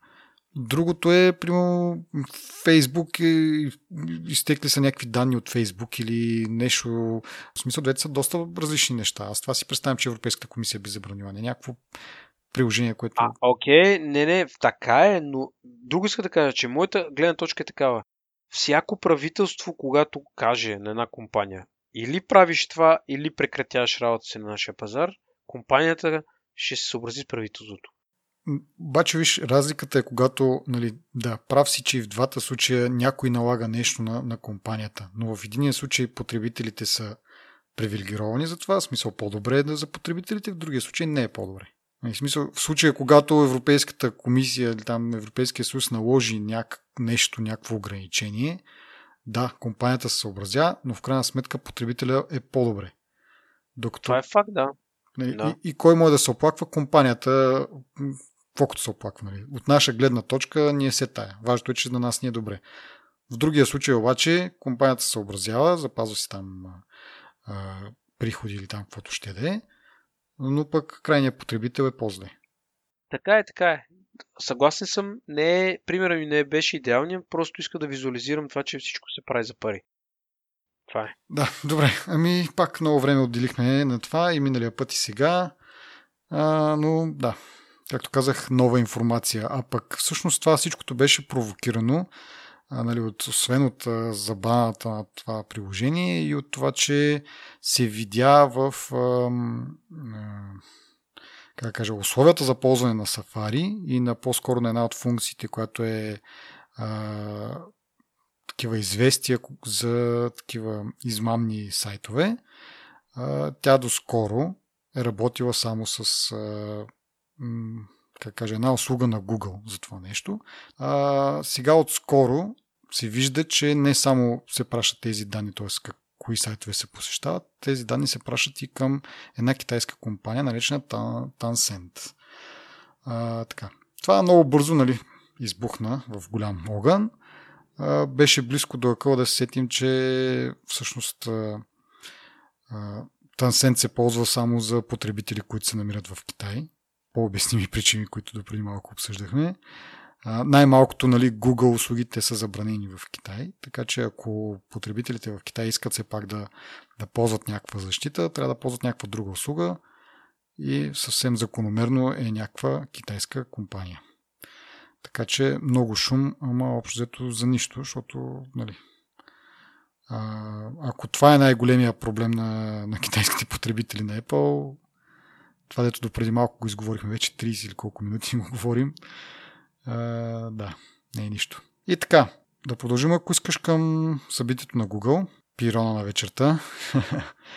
другото е, примерно, Фейсбук е, изтекли са някакви данни от Фейсбук или нещо. В смисъл, двете са доста различни неща. Аз това си представям, че Европейската комисия би забранила. Не някакво приложение, което... А, окей, не, не, така е, но друго иска да кажа, че моята гледна точка е такава. Всяко правителство, когато каже на една компания, или правиш това, или прекратяваш работа си на нашия пазар, компанията ще се съобрази с правителството. Обаче, виж, разликата е когато, нали, да, прав си, че и в двата случая някой налага нещо на, на компанията, но в единия случай потребителите са привилегировани за това, в смисъл по-добре е да за потребителите, в другия случай не е по-добре. В смисъл, в случая, когато Европейската комисия или там Европейския съюз наложи няк... нещо, някакво ограничение, да, компанията се съобразя, но в крайна сметка потребителя е по-добре. Докато... Това е факт, да. Нали, да. И, и кой може да се оплаква? Компанията, колкото се оплаква. Нали. От наша гледна точка ние се тая. Важното е, че на нас ни е добре. В другия случай обаче компанията се съобразява, запазва си там а, приходи или там каквото ще да е но пък крайният потребител е по-зле. Така е, така е. Съгласен съм. Не е, примерът ми не беше идеалният, просто иска да визуализирам това, че всичко се прави за пари. Това е. Да, добре. Ами пак много време отделихме на това и миналия път и сега. А, но да, както казах, нова информация. А пък всъщност това всичкото беше провокирано а, нали, от, освен от а, забаната на това приложение и от това, че се видя в а, а, как кажа, условията за ползване на Safari и на по-скоро на една от функциите, която е а, такива известия за такива измамни сайтове. А, тя доскоро е работила само с а, как кажа, една услуга на Google за това нещо. А, сега отскоро се вижда, че не само се пращат тези данни, т.е. кои сайтове се посещават, тези данни се пращат и към една китайска компания, наречена Tencent. А, така. Това много бързо нали, избухна в голям огън. А, беше близко до акъла да се сетим, че всъщност а, а, Tencent се ползва само за потребители, които се намират в Китай. По обясними причини, които допреди малко обсъждахме най-малкото нали, Google услугите са забранени в Китай, така че ако потребителите в Китай искат все пак да, да ползват някаква защита, трябва да ползват някаква друга услуга и съвсем закономерно е някаква китайска компания. Така че много шум, ама общо взето за нищо, защото нали, а, ако това е най-големия проблем на, на китайските потребители на Apple, това дето допреди малко го изговорихме, вече 30 или колко минути го говорим, да, не е нищо. И така, да продължим, ако искаш към събитието на Google, пирона на вечерта.